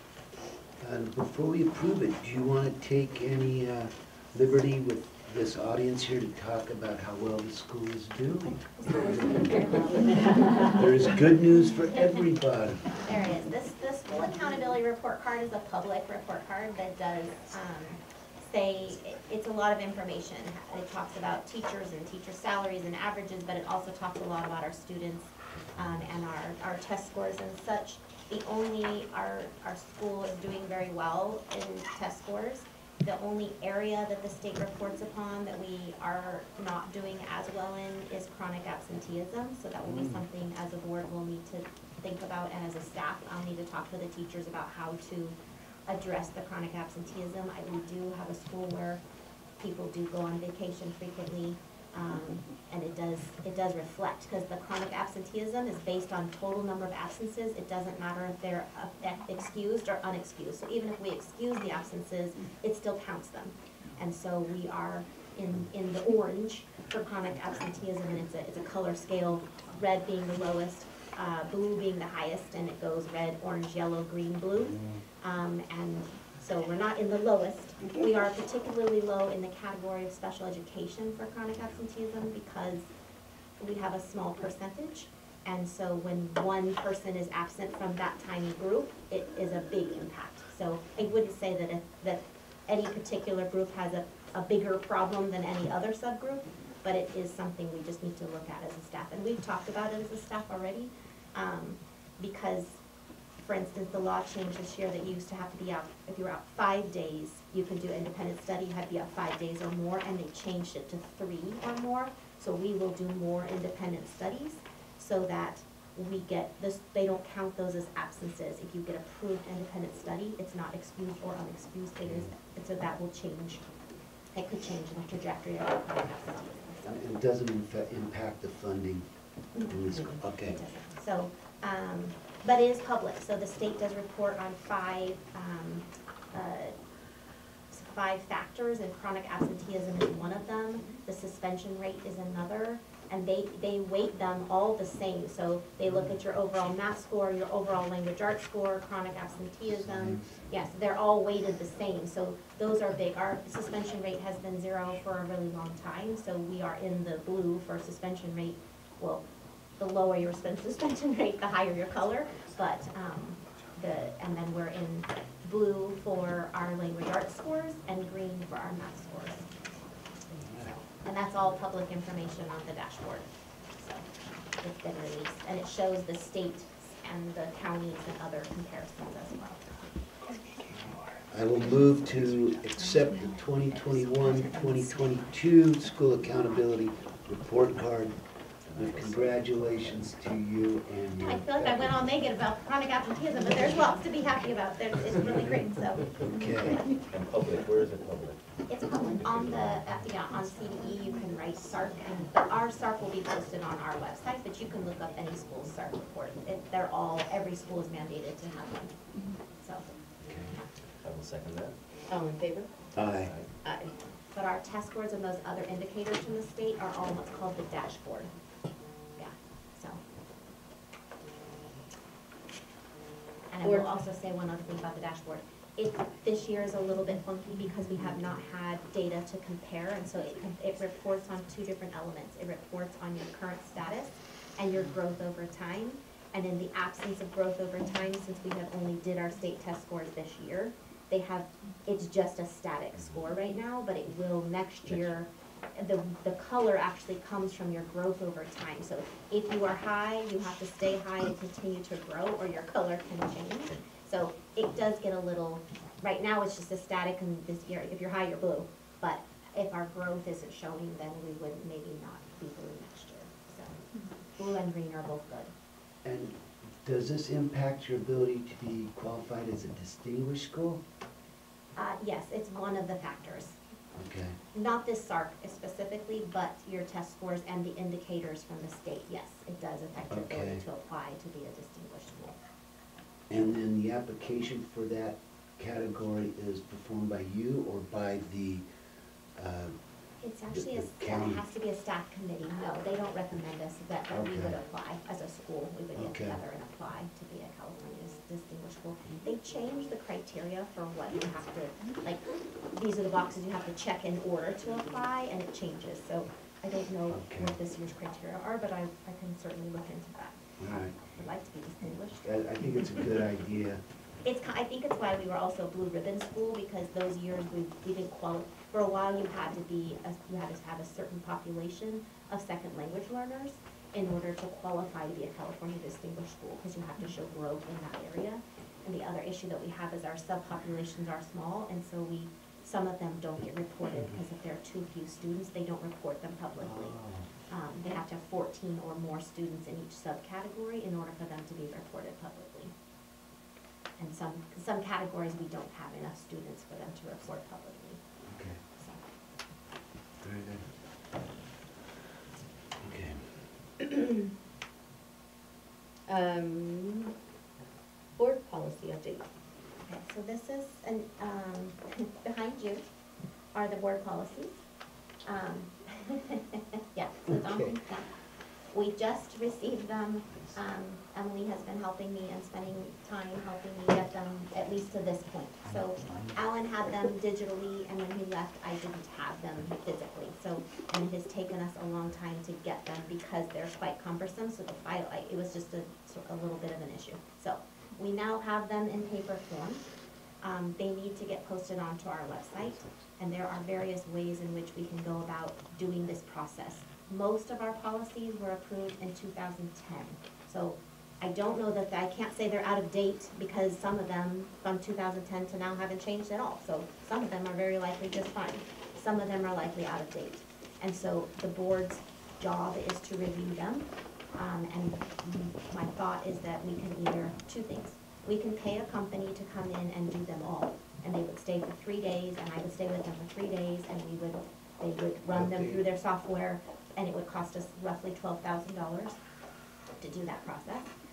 And before we approve it, do you want to take any uh, liberty with this audience here to talk about how well the school is doing? There is good news for everybody. There is. it is. This, the school accountability report card is a public report card that does, um, say, it's a lot of information. It talks about teachers and teacher salaries and averages, but it also talks a lot about our students, um, and our, our test scores and such. The only, our, our school is doing very well in test scores. The only area that the state reports upon that we are not doing as well in is chronic absenteeism. So that will be Mm. something as a board we'll need to think about, and as a staff, I'll need to talk to the teachers about how to address the chronic absenteeism. I, we do have a school where people do go on vacation frequently, um, and it does, it does reflect, because the chronic absenteeism is based on total number of absences. It doesn't matter if they're uh, excused or unexcused. So even if we excuse the absences, it still counts them. And so we are in, in the orange for chronic absenteeism, and it's a, it's a color scale, red being the lowest, uh, blue being the highest, and it goes red, orange, yellow, green, blue. Um, and so we're not in the lowest. We are particularly low in the category of special education for chronic absenteeism because we have a small percentage. And so when one person is absent from that tiny group, it is a big impact. So I wouldn't say that if, that any particular group has a, a bigger problem than any other subgroup, but it is something we just need to look at as a staff. And we've talked about it as a staff already, um, because, for instance, the law changed this year that you used to have to be out, if you were out five days, you could do independent study, you had to be out five days or more, and they changed it to three or more. So we will do more independent studies, so that we get this, they don't count those as absences. If you get approved independent study, it's not excused or unexcused, it is, and so that will change. It could change the trajectory of our absenteeism. It doesn't impact the funding in this, okay. So, um, but it is public, so the state does report on five, um, uh, five factors, and chronic absenteeism is one of them. The suspension rate is another, and they, they weight them all the same. So they look at your overall math score, your overall language arts score, chronic absenteeism. Yes, they're all weighted the same, so those are big. Our suspension rate has been zero for a really long time, so we are in the blue for suspension rate. Well, the lower your suspen- suspension rate, the higher your color, but, um, the, and then we're in blue for our language arts scores and green for our math scores. And that's all public information on the dashboard. So it's been released, and it shows the state and the counties and other comparisons as well. I will move to accept the 2021-2022 school accountability report card But congratulations to you and your. I feel like I went all negative about chronic absenteeism, but there's lots to be happy about. There's, it's really great, so. Okay. And public, where is it public? It's public on the, uh, yeah, on CDE, you can write SARC, and, but our SARC will be posted on our website, but you can look up any school's SARC report. It, they're all, every school is mandated to have one, so. Okay. I will second that. All in favor? Aye. Aye. But our test scores and those other indicators from the state are all what's called the dashboard. Yeah, so. And I will also say one other thing about the dashboard. It, this year is a little bit funky because we have not had data to compare, and so it, it reports on two different elements. It reports on your current status and your growth over time. And in the absence of growth over time, since we have only did our state test scores this year, they have, it's just a static score right now, but it will next year. The, the color actually comes from your growth over time. So if you are high, you have to stay high and continue to grow, or your color can change. So it does get a little, right now it's just a static and this year, if you're high, you're blue. But if our growth isn't showing, then we would maybe not be blue next year. So blue and green are both good. And does this impact your ability to be qualified as a distinguished school? Uh, yes, it's one of the factors. Okay. Not this SARC specifically, but your test scores and the indicators from the state, yes, it does affect your ability Okay. to apply to be a distinguished school. And then the application for that category is performed by you or by the, uh, It's actually, a The- sta- it has to be a staff committee, no, they don't recommend us, that, that we would Okay. apply as a school, we would get Okay. together and apply to be a California Dis- Distinguished School. They changed the criteria for what you have to, like, these are the boxes you have to check in order to apply, and it changes, so I don't know Okay. what this year's criteria are, but I, I can certainly look into that. all right. I'd like to be distinguished. I, I think it's a good idea. It's, I think it's why we were also a Blue Ribbon School, because those years we, we didn't qual, for a while you had to be, a- you had to have a certain population of second language learners in order to qualify to be a California Distinguished School, because you have to show growth in that area. And the other issue that we have is our subpopulations are small, and so we, some of them don't get reported, because if there are too few students, they don't report them publicly. Oh, Um, they have to have fourteen or more students in each subcategory in order for them to be reported publicly. And some, some categories, we don't have enough students for them to report publicly, Okay, so. very good. Okay. Um, board policy update. Okay, so this is, an um, behind you are the board policies. Um, Yeah, so it's on, Okay. yeah. We just received them, um, Emily has been helping me and spending time helping me get them at least to this point. So Alan had them digitally, and when he left, I didn't have them physically. So, and it has taken us a long time to get them because they're quite cumbersome, so the file, I- it was just a, a little bit of an issue. So, we now have them in paper form. Um, they need to get posted onto our website, and there are various ways in which we can go about doing this process. Most of our policies were approved in two thousand ten, so I don't know that, I can't say they're out of date, because some of them from two thousand ten to now haven't changed at all, so some of them are very likely just fine. Some of them are likely out of date, and so the board's job is to review them, um, and my thought is that we can either, two things. We can pay a company to come in and do them all, and they would stay for three days, and I would stay with them for three days, and we would, they would run them through their software, and it would cost us roughly twelve thousand dollars to do that process.